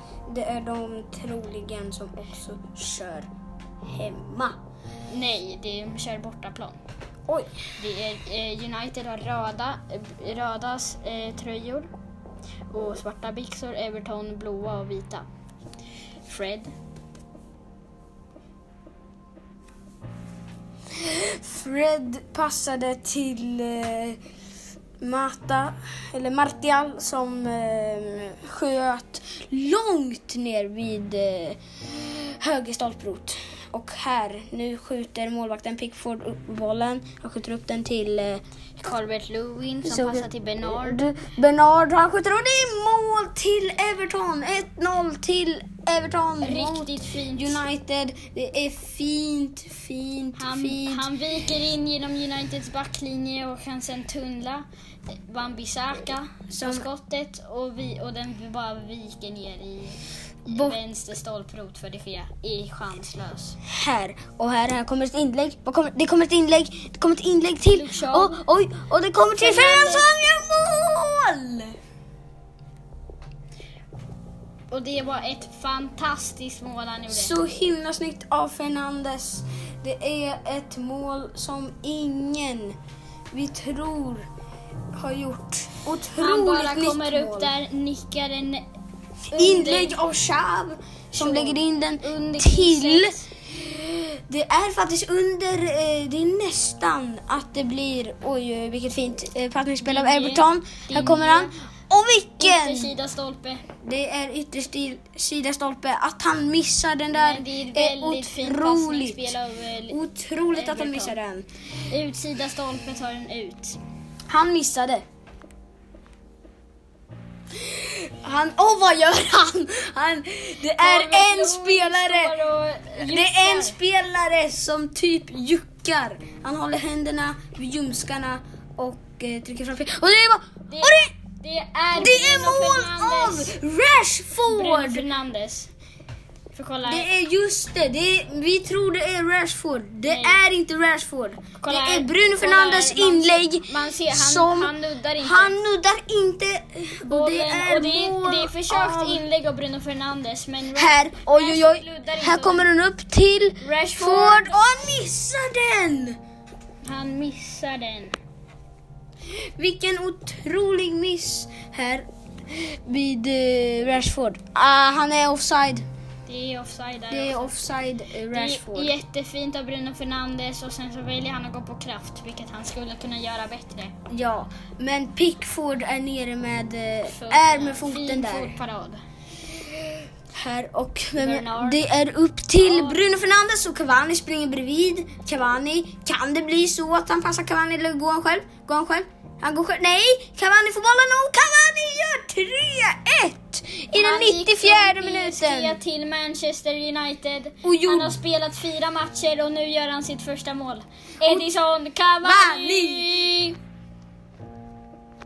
det är de troligen som också kör hemma. Nej, de kör bortaplan. Oj, Det är, eh, United har röda, eh, röda eh, tröjor och svarta byxor. Everton blåa och vita. Fred. Fred passade till eh, Mata, eller Martial som eh, sköt långt ner vid eh, höger stolprot. Och här, nu skjuter målvakten Pickford upp bollen. Han skjuter upp den till eh, Calvert Lewin som passar till Bernard. Bernard, han skjuter och det är mål till Everton! 1-0 till Everton Riktigt fint. United. Det är fint, fint, Han, fint. han viker in genom Uniteds backlinje och kan sen tunnla Wan-Bissaka Som- på skottet och, vi, och den bara viker ner i Bort- vänster stolprot för det Gea. Är chanslös. Här och här, här kommer ett inlägg. Kommer, det kommer ett inlägg. Det kommer ett inlägg till. Och, oj, och det kommer till Fernandes. Ferguson gör mål! Och det var ett fantastiskt mål han gjorde. Så himla snyggt av Fernandes. Det är ett mål som ingen vi tror har gjort. Otroligt han bara nytt kommer upp mål. där, nickar den Inlägg av Xav som lägger in den till. Det är faktiskt under, eh, det är nästan att det blir, oj vilket fint eh, passningsspel av Everton. Här kommer han. Och vilken! Yttersida stolpe. Det är ytterst i sida stolpe. Att han missar den där Men det är är fint otroligt. passningsspel av eh, Otroligt att han Everton. missar den. utsida stolpe tar den ut. Han missade. Han, åh vad gör han? han det är en spelare. Det är en spelare som typ juckar. Han håller händerna vid ljumskarna och eh, trycker fram Och det är bara, Det- och det, Det är, det är Bruno mål av Bruno Rashford! Fernandes. Får kolla. Det är just det, det är, vi tror det är Rashford. Det Nej. är inte Rashford. Kolla det här. är Bruno Fernandes här. Man inlägg ser- man ser, han- som han nuddar inte. Han nuddar inte. Och det är, och det är, det är försökt av- inlägg av Bruno Fernandes men Här, oj oj oj. Här kommer den upp till Rashford. Ford och han missar den! Han missar den. Vilken otrolig miss här vid eh, Rashford. Ah, han är offside. Det är offside där Det är offside eh, Det Rashford. är jättefint av Bruno Fernandes och sen så väljer han att gå på kraft vilket han skulle kunna göra bättre. Ja, men Pickford är nere med, eh, är med foten fin där. fotparad. Här och Bernard. det är upp till Ja. Bruno Fernandes och Cavani springer bredvid. Cavani, kan det bli så att han passar Cavani eller går han själv? Går han själv? Han går själv. Nej! Cavani får bollen och Cavani gör 3-1 i den Han gick 94 från minuten. till Manchester United. Han har spelat fyra matcher och nu gör han sitt första mål. Edison Cavani! Otroligt,